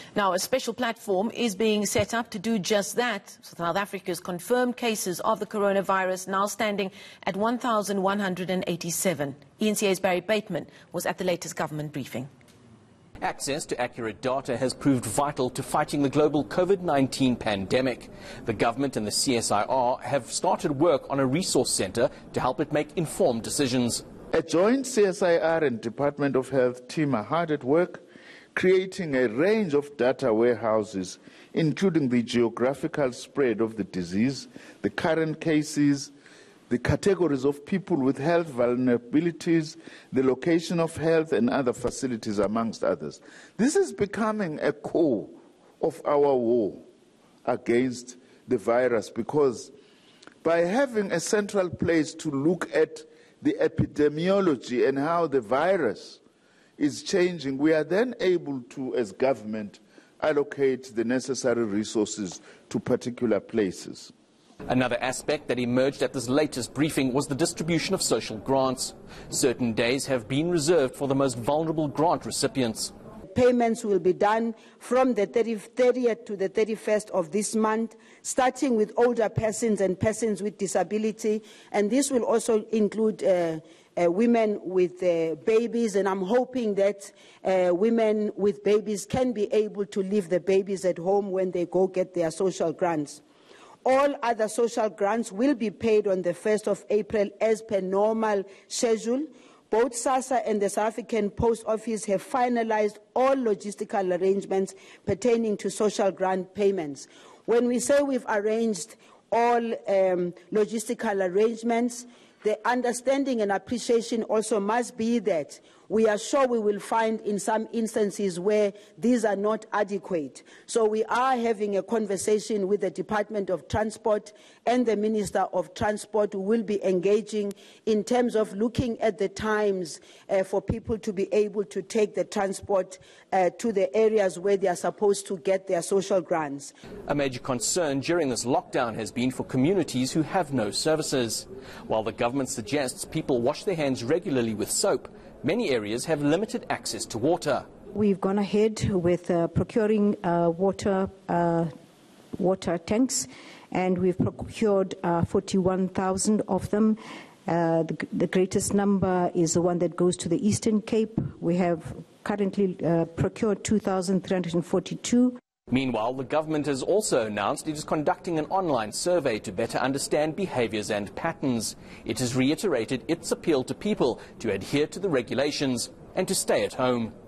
Now, a special platform is being set up to do just that. South Africa's confirmed cases of the coronavirus now standing at 1,187. ENCA's Barry Bateman was at the latest government briefing. Access to accurate data has proved vital to fighting the global COVID-19 pandemic. The government and the CSIR have started work on a resource centre to help it make informed decisions. A joint CSIR and Department of Health team are hard at work creating a range of data warehouses, including the geographical spread of the disease, the current cases, the categories of people with health vulnerabilities, the location of health and other facilities, amongst others. This is becoming a core of our war against the virus because by having a central place to look at the epidemiology and how the virus is changing, we are then able to, as government, allocate the necessary resources to particular places. Another aspect that emerged at this latest briefing was the distribution of social grants. Certain days have been reserved for the most vulnerable grant recipients. Payments will be done from the 30th to the 31st of this month, starting with older persons and persons with disability, and this will also include uh, uh, women with uh, babies, and I'm hoping that uh, women with babies can be able to leave the babies at home when they go get their social grants. All other social grants will be paid on the 1st of April as per normal schedule. Both SASSA and the South African Post Office have finalized all logistical arrangements pertaining to social grant payments. When we say we've arranged all um, logistical arrangements, the understanding and appreciation also must be that we are sure we will find in some instances where these are not adequate. So we are having a conversation with the Department of Transport and the Minister of Transport who will be engaging in terms of looking at the times uh, for people to be able to take the transport uh, to the areas where they are supposed to get their social grants. A major concern during this lockdown has been for communities who have no services. While the government suggests people wash their hands regularly with soap, many areas have limited access to water. We've gone ahead with uh, procuring uh, water, uh, water tanks, and we've procured uh, 41,000 of them. Uh, the, the, greatest number is the one that goes to the Eastern Cape. We have currently uh, procured 2,342. Meanwhile, the government has also announced it is conducting an online survey to better understand behaviours and patterns. It has reiterated its appeal to people to adhere to the regulations and to stay at home.